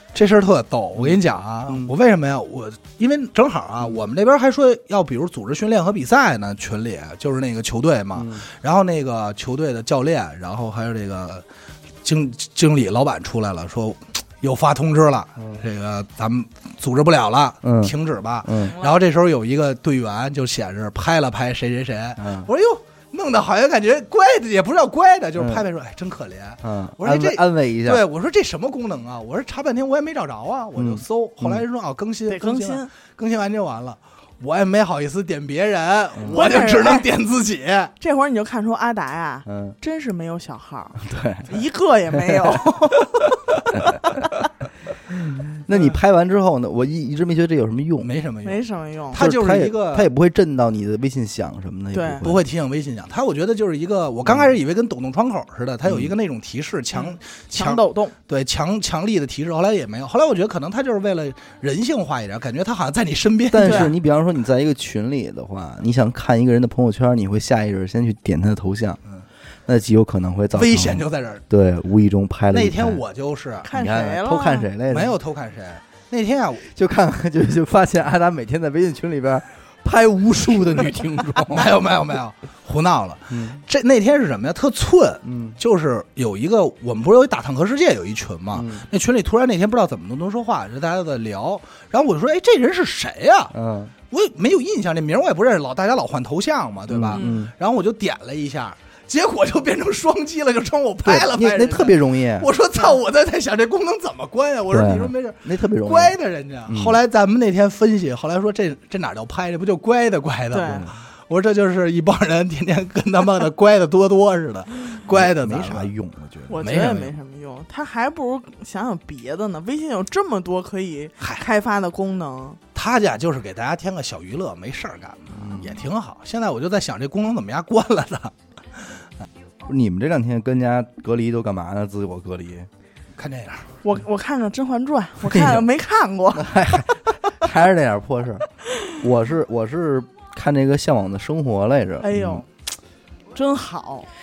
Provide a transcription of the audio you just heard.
这事儿特逗。我跟你讲啊，嗯我为什么呀？我因为正好啊，我们这边还说要比如组织训练和比赛呢，群里就是那个球队嘛，嗯然后那个球队的教练，然后还有这个经经理、老板出来了，说又发通知了，这个咱们组织不了了，嗯停止吧。嗯然后这时候有一个队员就显示拍了拍谁谁谁，嗯我说哟，弄得好像感觉乖的，也不是叫乖的，就是拍拍说，哎，真可怜。嗯，我说安这慰安慰一下，嗯对，我说这什么功能啊？我说查半天我也没找着啊，我就搜。后来人说啊，更新得更新新，了更新完就完了。我也没好意思点别人，嗯我我就也只是能哎点自己。这会儿你就看出阿达呀、嗯，真是没有小号，对。一个也没有。那你拍完之后呢？我一一直没觉得这有什么用，没什么用， 没什么用。它就就是是它也一个它也不会震到你的微信响什么的，也对不不会。会提醒微信讲，它我觉得就是一个，我刚开始以为跟抖动窗口似的，它嗯有一个那种提示，强嗯强强抖动，啊对强强力的提示，后来也没有。后来我觉得可能它就是为了人性化一点，感觉它好像在你身边。 但是对你比方说你在一个群里的话，你想看一个人的朋友圈，你会下意识先去点他的头像嗯，那极有可能会造成危险就在这儿。对，无意中拍了一那拍天我就是看你谁了？啊偷看？谁来着？没有，偷看谁，那天啊，就看看 就就发现阿达每天在微信群里边拍无数的 女听众，我没有没有没有胡闹了。嗯这那天是什么呀？特寸，嗯就是有一个我们不是有一打探和世界有一群嘛，嗯那群里突然那天不知道怎么都能说话，就大家都在聊，然后我就说，哎，这人是谁呀、嗯，我也没有印象，这名儿我也不认识，老大家老换头像嘛，对吧？嗯，然后我就点了一下，结果就变成双击了，就冲我对拍那了，拍那人家特别，容易，我说操，我在在想这功能怎么关呀？我说对你说没事儿。那特别容易。乖的人家嗯，后来咱们那天分析，后来说这这哪叫拍，这不就乖的乖的对吗？我说这就是一帮人天天跟他妈的乖的多多 似的，乖的嗯没咱啥们用，我觉得。我没觉得也什么没什么用，他还不如想想别的呢。微信有这么多可以开发的功能，他家就是给大家添个小娱乐，没事儿干嗯嘛，也挺好。现在我就在想这功能怎么样关了的，你们这两天跟家隔离都干嘛呢？自我隔离，看电影。 我我看看《甄嬛传》，我看哎呦看没看嗯过，还是那点破事 儿。我是我是看那个《向往的生活》来着。哎呦嗯，真好。